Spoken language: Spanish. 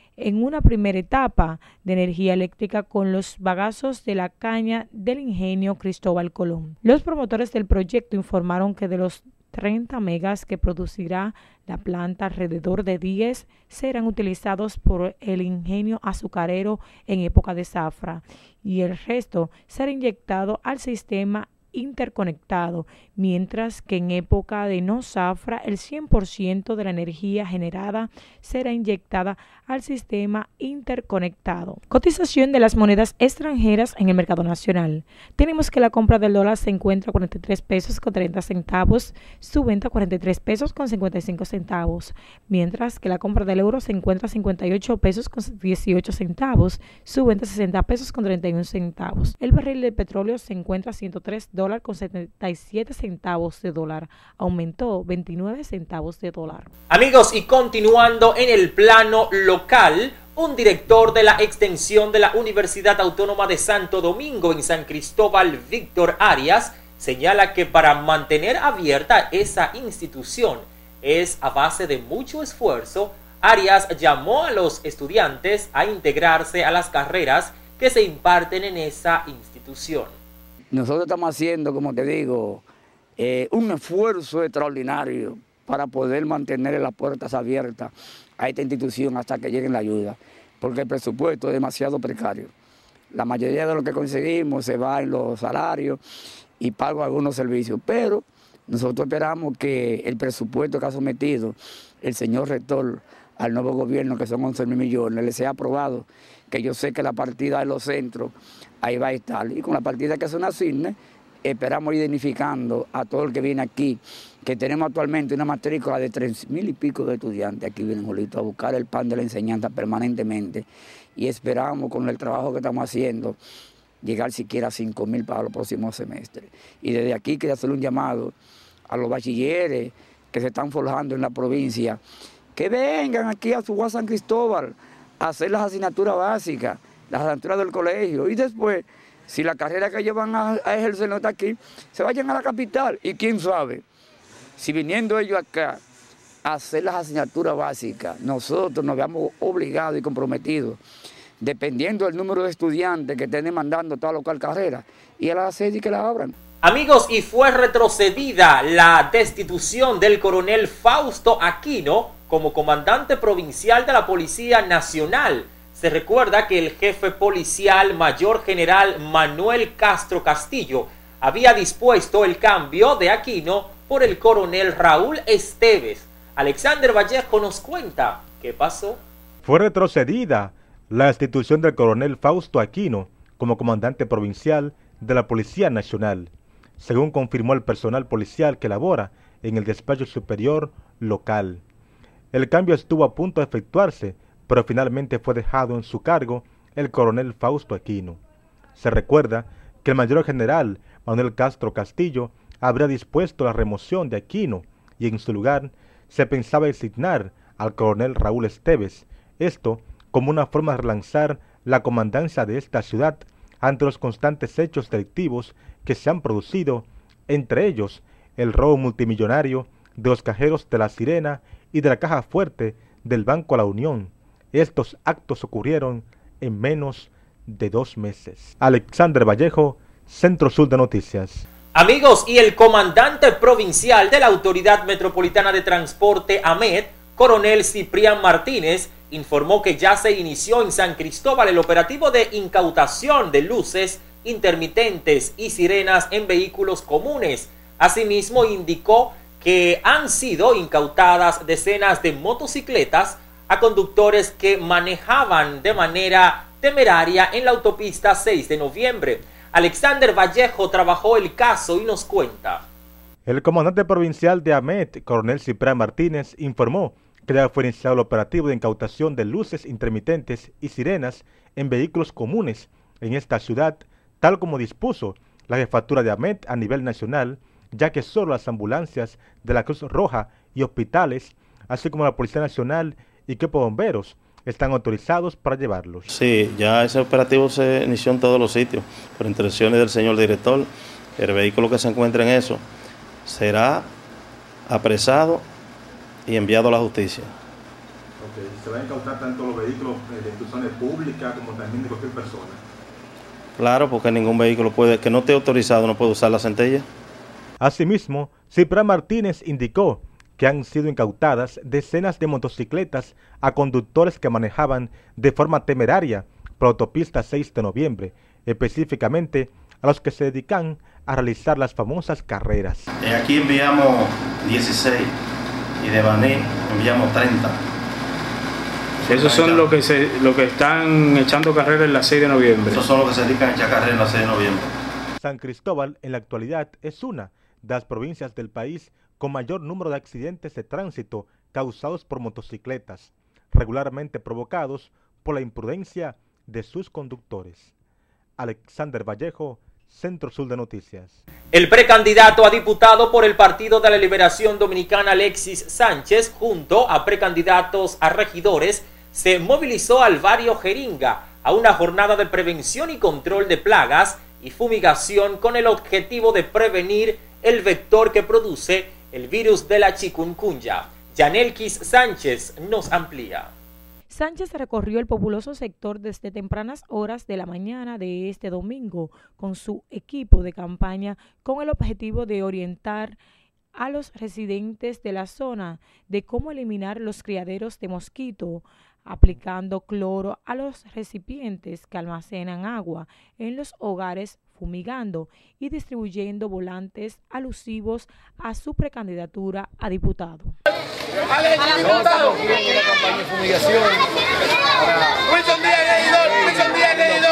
en una primera etapa de energía eléctrica con los bagazos de la caña del ingenio Cristóbal Colón. Los promotores del proyecto informaron que de los 30 megas que producirá la planta, alrededor de 10 serán utilizados por el ingenio azucarero en época de zafra y el resto será inyectado al sistema interconectado, mientras que en época de no zafra el 100% de la energía generada será inyectada al sistema interconectado. Cotización de las monedas extranjeras en el mercado nacional. Tenemos que la compra del dólar se encuentra a 43 pesos con 30 centavos, su venta a 43 pesos con 55 centavos, mientras que la compra del euro se encuentra a 58 pesos con 18 centavos, su venta a 60 pesos con 31 centavos. El barril de petróleo se encuentra a 103 dólares con 77 centavos de dólar, aumentó 29 centavos de dólar. Amigos, y continuando en el plano local, un director de la extensión de la Universidad Autónoma de Santo Domingo en San Cristóbal, Víctor Arias, señala que para mantener abierta esa institución es a base de mucho esfuerzo. Arias llamó a los estudiantes a integrarse a las carreras que se imparten en esa institución. Nosotros estamos haciendo, como te digo, eh, un esfuerzo extraordinario para poder mantener las puertas abiertas a esta institución hasta que llegue la ayuda, porque el presupuesto es demasiado precario. La mayoría de lo que conseguimos se va en los salarios y pago algunos servicios, pero nosotros esperamos que el presupuesto que ha sometido el señor rector al nuevo gobierno, que son 11 mil millones, le sea aprobado, que yo sé que la partida de los centros ahí va a estar. Y con la partida que se nos asigne, esperamos identificando a todo el que viene aquí, que tenemos actualmente una matrícula de tres mil y pico de estudiantes aquí vienen, Julito, a buscar el pan de la enseñanza permanentemente. Y esperamos con el trabajo que estamos haciendo llegar siquiera a 5 mil para los próximos semestres. Y desde aquí quería hacer un llamado a los bachilleres que se están forjando en la provincia, que vengan aquí a su San Cristóbal a hacer las asignaturas básicas, las asignaturas del colegio, y después, si la carrera que ellos van a, a ejercer no está aquí, se vayan a la capital, y quién sabe, si viniendo ellos acá a hacer las asignaturas básicas, nosotros nos veamos obligados y comprometidos dependiendo del número de estudiantes que estén demandando toda local carrera, y a la sede que la abran. Amigos, y fue retrocedida la destitución del coronel Fausto Aquino como comandante provincial de la Policía Nacional. Se recuerda que el jefe policial mayor general Manuel Castro Castillo había dispuesto el cambio de Aquino por el coronel Raúl Esteves. Alexander Vallejo nos cuenta qué pasó. Fue retrocedida la destitución del coronel Fausto Aquino como comandante provincial de la Policía Nacional, según confirmó el personal policial que labora en el despacho superior local. El cambio estuvo a punto de efectuarse, pero finalmente fue dejado en su cargo el coronel Fausto Aquino. Se recuerda que el mayor general Manuel Castro Castillo habría dispuesto la remoción de Aquino y en su lugar se pensaba designar al coronel Raúl Esteves, esto como una forma de relanzar la comandancia de esta ciudad ante los constantes hechos delictivos que se han producido, entre ellos el robo multimillonario de los cajeros de la Sirena y de la caja fuerte del Banco La Unión. Estos actos ocurrieron en menos de dos meses. Alexander Vallejo, Centro Sur de Noticias. Amigos, y el comandante provincial de la Autoridad Metropolitana de Transporte, AMED, coronel Ciprián Martínez, informó que ya se inició en San Cristóbal el operativo de incautación de luces intermitentes y sirenas en vehículos comunes. Asimismo, indicó que han sido incautadas decenas de motocicletas a conductores que manejaban de manera temeraria en la autopista 6 de noviembre. Alexander Vallejo trabajó el caso y nos cuenta. El comandante provincial de AMET, coronel Ciprián Martínez, informó que ya fue iniciado el operativo de incautación de luces intermitentes y sirenas en vehículos comunes en esta ciudad, tal como dispuso la jefatura de AMET a nivel nacional, ya que solo las ambulancias de la Cruz Roja y hospitales, así como la Policía Nacional y de bomberos, están autorizados para llevarlos. Sí, ya ese operativo se inició en todos los sitios, por instrucciones del señor director. El vehículo que se encuentre en eso será apresado y enviado a la justicia. Okay. ¿Se van a incautar tanto los vehículos de instituciones públicas como también de cualquier persona? Claro, porque ningún vehículo puede, que no esté autorizado no puede usar la centella. Asimismo, Cipra Martínez indicó que han sido incautadas decenas de motocicletas a conductores que manejaban de forma temeraria por autopista 6 de noviembre, específicamente a los que se dedican a realizar las famosas carreras. Eh, aquí enviamos 16 y de Baní enviamos 30. Esos son los que, se, lo que están echando carrera en la 6 de noviembre. Esos son los que se dedican a echar carrera en la 6 de noviembre. San Cristóbal en la actualidad es una de las provincias del país con mayor número de accidentes de tránsito causados por motocicletas, regularmente provocados por la imprudencia de sus conductores. Alexander Vallejo, Centro Sur de Noticias. El precandidato a diputado por el Partido de la Liberación Dominicana Alexis Sánchez, junto a precandidatos a regidores, se movilizó al barrio Jeringa a una jornada de prevención y control de plagas y fumigación con el objetivo de prevenir el vector que produce el virus de la chikungunya. Yanelkis Sánchez nos amplía. Sánchez recorrió el populoso sector desde tempranas horas de la mañana de este domingo con su equipo de campaña con el objetivo de orientar a los residentes de la zona de cómo eliminar los criaderos de mosquito aplicando cloro a los recipientes que almacenan agua en los hogares fumigando y distribuyendo volantes alusivos a su precandidatura a diputado.